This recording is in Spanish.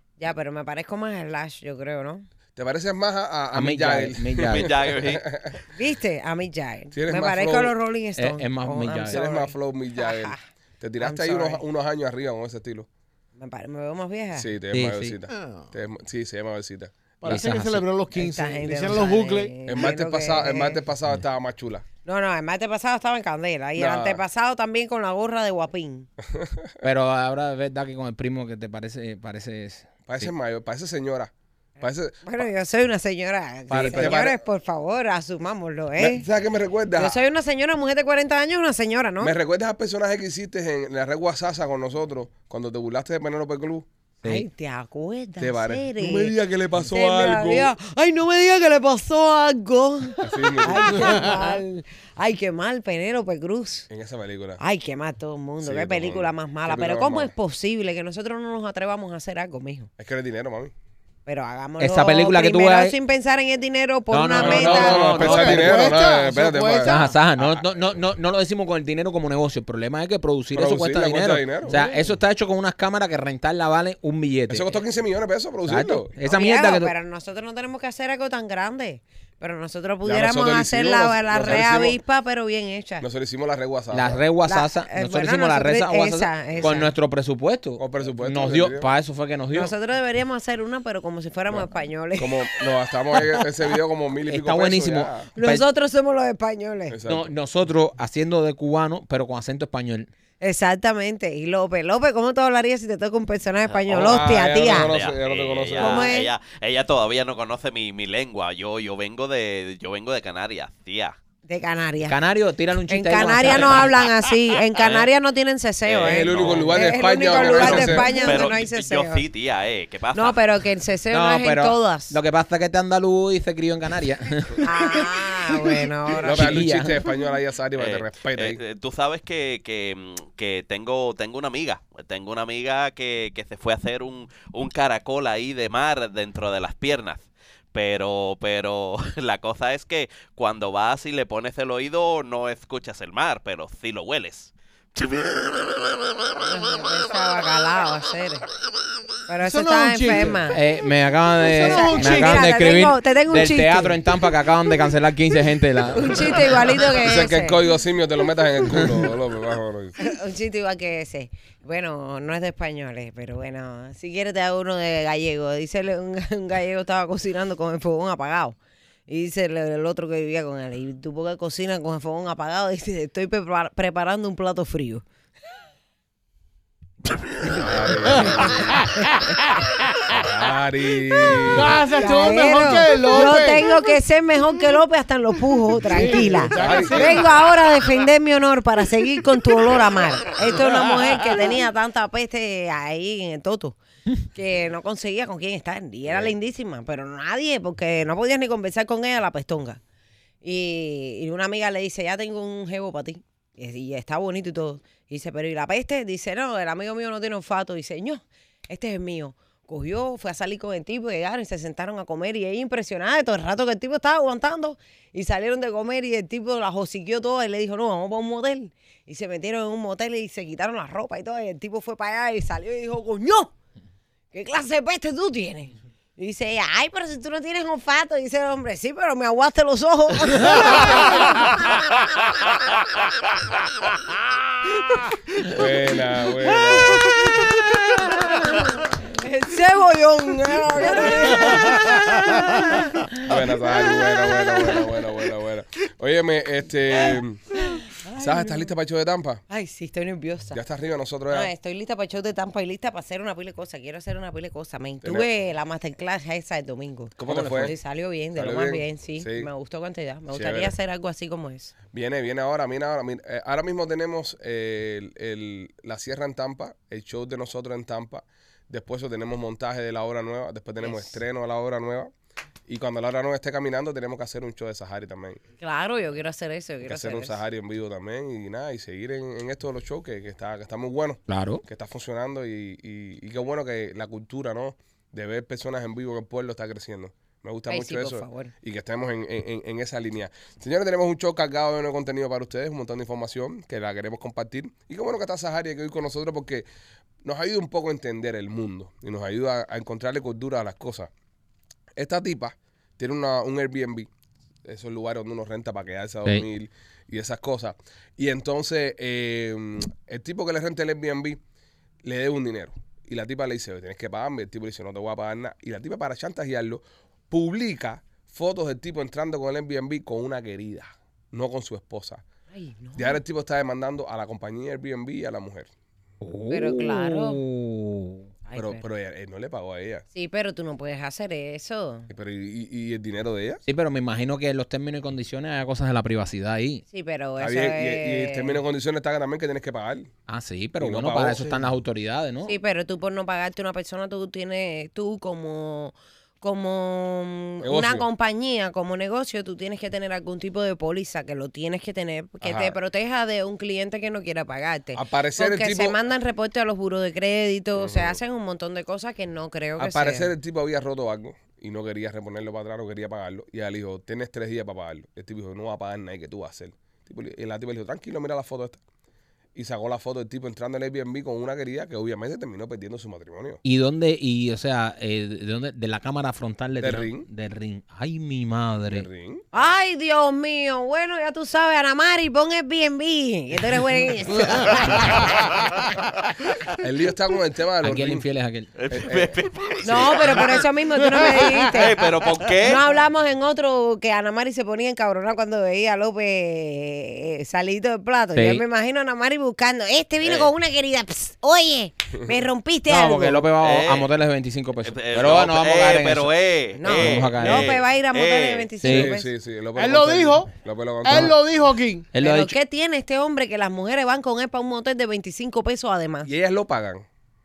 Ya, pero me parezco más a Slash, yo creo, ¿no? Te pareces más a, a, a A Mick Mick Jagger. Jagger. Mick Jagger. Mick Jagger, sí. ¿Viste? A Mick Jagger. Tienes Me más parezco flow. a los Rolling Stones. es más Oh, Mick I'm Jagger. Tienes más sorry. flow, Mick Jagger. Te tiraste I'm ahí unos, sorry. unos años arriba con ese estilo. Me, pare- me veo más vieja. Sí, te ves Sí, mayorcita. Ah. Te ves ma- sí, se llama mayorcita. Parece Quizás que así. celebró los Esta 15. gente Le hicieron no los sabe. bucles. El martes, lo que pasado, el es. martes Mm. pasado estaba más chula. No, no, el martes pasado estaba en Candela. Y el No. antepasado también con la gorra de guapín. Pero ahora es verdad que con el primo que te parece, pareces. Parece mayor, parece señora. Eh. Parece, Bueno, yo soy una señora. Pare- Señores, pare- por favor, asumámoslo, me- ¿eh? ¿Sabes qué me recuerda? Yo soy una señora, mujer de 40 años, una señora, ¿no? Me recuerdas al personaje que hiciste en la red WhatsApp con nosotros cuando te burlaste de Penélope Cruz. Ay, ¿te acuerdas? Te pare- Cere? No me digas que le pasó eh? Se me algo. había- Ay, no me digas que le pasó algo. Así Ay, qué mismo. mal. Ay, qué mal, Penélope Cruz. en esa película. Ay, qué mal todo el mundo. Sí, todo qué el película mundo. más mala. Película Pero más ¿cómo mala. es posible que nosotros no nos atrevamos a hacer algo, mijo? Es que no es dinero, mami. Pero hagámoslo Esa película que tú primero ves- sin pensar en el dinero por No, no, una no, no, meta. no, no, no, pensar no, en dinero, eso cuesta, no, espérate. eso cuesta. ma- Saja, Saja, no, Ah. no, no, no, no lo decimos con el dinero como negocio. El problema es que producir, eso Producir cuesta la dinero. cuenta de dinero, O sea, sí. eso está hecho con unas cámaras que rentarla vale un billete. Eso costó 15 millones de pesos producirlo. Eh, Exacto. Esa Obviado, mierda que tú- Pero nosotros no tenemos que hacer algo tan grande. Pero nosotros pudiéramos nosotros lo hacer hicimos, la, la nosotros rea hicimos- avispa, pero bien hecha. Nosotros hicimos la red WhatsApp. La red guasasa, eh, nosotros bueno, hicimos la red nosotros- guasasa esa, con esa. nuestro presupuesto. Con presupuesto, Nos sí, dio, sí. para eso fue que nos dio. Nosotros deberíamos hacer una, pero como si fuéramos españoles. Como nos gastamos en ese video como mil y pico Está buenísimo. Eh, pesos ya. Nosotros somos los españoles. Exacto. No, nosotros haciendo de cubano, pero con acento español. Exactamente. Y López, López, ¿cómo te hablarías si te toca un personaje español? Ah, Hostia, ya tía. no, no, no. Ella- conoce, ya te conoce. ella- ¿Cómo es? Eh, Ella, ella todavía no conoce mi, mi lengua. Yo, yo vengo de, yo vengo de Canarias, tía. De Canarias. Canario, tírale un en chiste. ahí con Canarias acento no Eh, español. hablan así. En Canarias no tienen ceseo, Es ¿eh? el único No. lugar de Es el España único donde lugar no de se- España. donde Pero no hay yo ceseo. sí, tía, eh. ¿Qué pasa? No, pero que el ceseo no, es en todas. Lo que pasa es que te andaluz y se crió en Canarias. Ah, bueno, No, ahora sí. pero hazle un Chiquilla. chiste de español ahí a Sari para que te Eh, respete. ahí. eh, eh, tú sabes que, que, mm, que tengo, tengo una amiga, tengo una amiga que, que se fue a hacer un, un caracol ahí de mar dentro de las piernas. Pero, pero la cosa es que cuando vas y le pones el oído no escuchas el mar, pero sí lo hueles. Esa bacalao, hacer. Pero Eso eso, no está es un chiste. enferma. Eh, me acaban de, Eso no es un me chiste. acaban de Mira, te escribir tengo- te tengo un del chiste. teatro en Tampa que acaban de cancelar 15 gente. de La... Un chiste igualito que Dicen que ese. el código simio te lo metas en el culo, López. bajo, López. Un chiste igual que ese. Bueno, no es de españoles, pero bueno, si quieres te hago uno de gallego. Dice un, un gallego estaba cocinando con el fogón apagado. Y dice el, el otro que vivía con él, ¿y tú por qué cocinas con el fogón apagado? Dice, estoy prepar- preparando un plato frío. Sari. Pasa, estuvo Caballero, mejor que López. Yo tengo que ser mejor que López hasta en los pujos, tranquila. ya que sí. Vengo ahora a defender mi honor para seguir con tu olor a mar. Esta es una mujer que tenía tanta peste ahí en el toto que no conseguía con quién estar. Y era lindísima, pero nadie, porque no podías ni conversar con ella la pestonga. Y, y una amiga le dice, ya tengo un jevo para ti. Y, y está bonito y todo. Y dice, pero ¿y la peste? Dice, no, el amigo mío no tiene olfato. Dice, no, este es el mío. Cogió, fue a salir con el tipo, llegaron y se sentaron a comer y ella impresionada de todo el rato que el tipo estaba aguantando y salieron de comer y el tipo la josiqueó toda y le dijo, no, vamos para un motel. Y se metieron en un motel y se quitaron la ropa y todo y el tipo fue para allá y salió y dijo, coño, ¿Qué clase de peste tú tienes? Y dice ella, ay, pero si tú no tienes olfato. Y dice el hombre, sí, pero me aguaste los ojos. Buena, buena. El cebollón. Buena, Sari. Buena, buena, buena, buena, buena, buena. Óyeme, este. ¿Sabes? ¿Estás lista para el show de Tampa? ay, sí, estoy nerviosa. Ya está arriba nosotros. No, Ya. estoy lista para el show de Tampa y lista para hacer una pila de cosas. Quiero hacer una pila de cosas. Me tuve la masterclass esa el domingo. ¿Cómo te fue? Sí, salió bien, de ¿Salió lo más bien? bien, sí. Sí. Me gustó cantidad. Me gustaría Chévere. hacer algo así como eso. Viene, viene ahora, mira ahora. mira, eh, ahora mismo tenemos eh, el, el- la sierra en Tampa, el show de nosotros en Tampa. Después tenemos montaje de la obra nueva. Después tenemos Yes. estreno de la obra nueva. Y cuando la obra nueva esté caminando, tenemos que hacer un show de Sahari también. Claro, yo quiero hacer eso. Yo Hay quiero que hacer un eso. Sahari en vivo también. Y nada, y seguir en, en esto de los shows que, que está, que está muy bueno, Claro. que está funcionando. Y, y, y qué bueno que la cultura, ¿no? De ver personas en vivo en el pueblo está creciendo. Me gusta Ay, mucho sí, por eso favor. y que estemos en, en- en- en esa línea. Señores, tenemos un show cargado de nuevo contenido para ustedes, un montón de información que la queremos compartir. Y qué bueno que está Sahari aquí hoy con nosotros porque nos ayuda un poco a entender el mundo y nos ayuda a encontrarle cordura a las cosas. Esta tipa tiene una- un Airbnb, esos lugares donde uno renta para quedarse a Sí. dormir y esas cosas. Y entonces eh, el tipo que le renta el Airbnb le debe un dinero. Y la tipa le dice, tienes que pagarme. El tipo le dice, no te voy a pagar nada. Y la tipa para chantajearlo, publica fotos del tipo entrando con el Airbnb con una querida, no con su esposa. Ay, no. Y ahora el tipo está demandando a la compañía Airbnb y a la mujer. Pero claro. Ay, pero pero- pero ella- él no le pagó a ella. Sí, pero tú no puedes hacer eso. Y- Pero, ¿y, y- y el dinero de ella? Sí, pero me imagino que en los términos y condiciones hay cosas de la privacidad ahí. Sí, pero Está Pues eso bien, y, es... y el término de condiciones está también que tienes que pagar. Ah, sí, pero Y no bueno, pagó, para sí. eso están las autoridades, ¿no? Sí, Oh. pero tú por no pagarte una persona, tú tienes, tú como como mm, una Negocio. compañía, como negocio, tú tienes que tener algún tipo de póliza que lo tienes que tener, que Ajá. te proteja de un cliente que no quiera pagarte. Al parecer el Porque se tipo- mandan reportes a los buros de crédito, se hacen un montón de cosas que no creo que Al parecer sea. el tipo había roto algo y no quería reponerlo para atrás, no quería pagarlo. Y ella le dijo, tienes tres días para pagarlo. El tipo dijo, no va a pagar nadie, que tú vas a hacer? El tipo le- y la tipa le dijo, tranquilo, mira la foto esta. Y sacó la foto del tipo entrando al Airbnb con una querida que obviamente terminó perdiendo su matrimonio. ¿Y dónde? Y, o sea, eh, ¿de dónde? De la cámara frontal de Del ring. Del ring. Ay, mi madre. El ring. Ay, Dios mío. Bueno, ya tú sabes, Ana Mari, pon el B&B. que tú eres buena en eso. El lío está con el tema de los Aquel rings. infiel es aquel. No, pero por eso mismo tú no me dijiste. Ey, Eh, pero ¿por qué? Eh. No hablamos en otro que Ana Mari se ponía encabronada cuando veía a López eh, salidito del plato. Sí. Yo me imagino a Ana Mari buscando. Este Eh. vino con una querida. Pss, oye, me rompiste No, algo. porque López va a- Eh. a moteles de 25 pesos. Eh, eh, pero bueno, no, vamos a eh, caer en pero, eso. eh, No, eh, Vamos a caer. López va a ir a moteles eh, de Sí, 25 Sí, pesos. sí, sí. López Él lo contó- dijo. López lo contó. Él lo dijo aquí. Él lo ha Pero dicho. ¿qué tiene este hombre que las mujeres van con él para un motel de 25 pesos además? Y ellas lo pagan.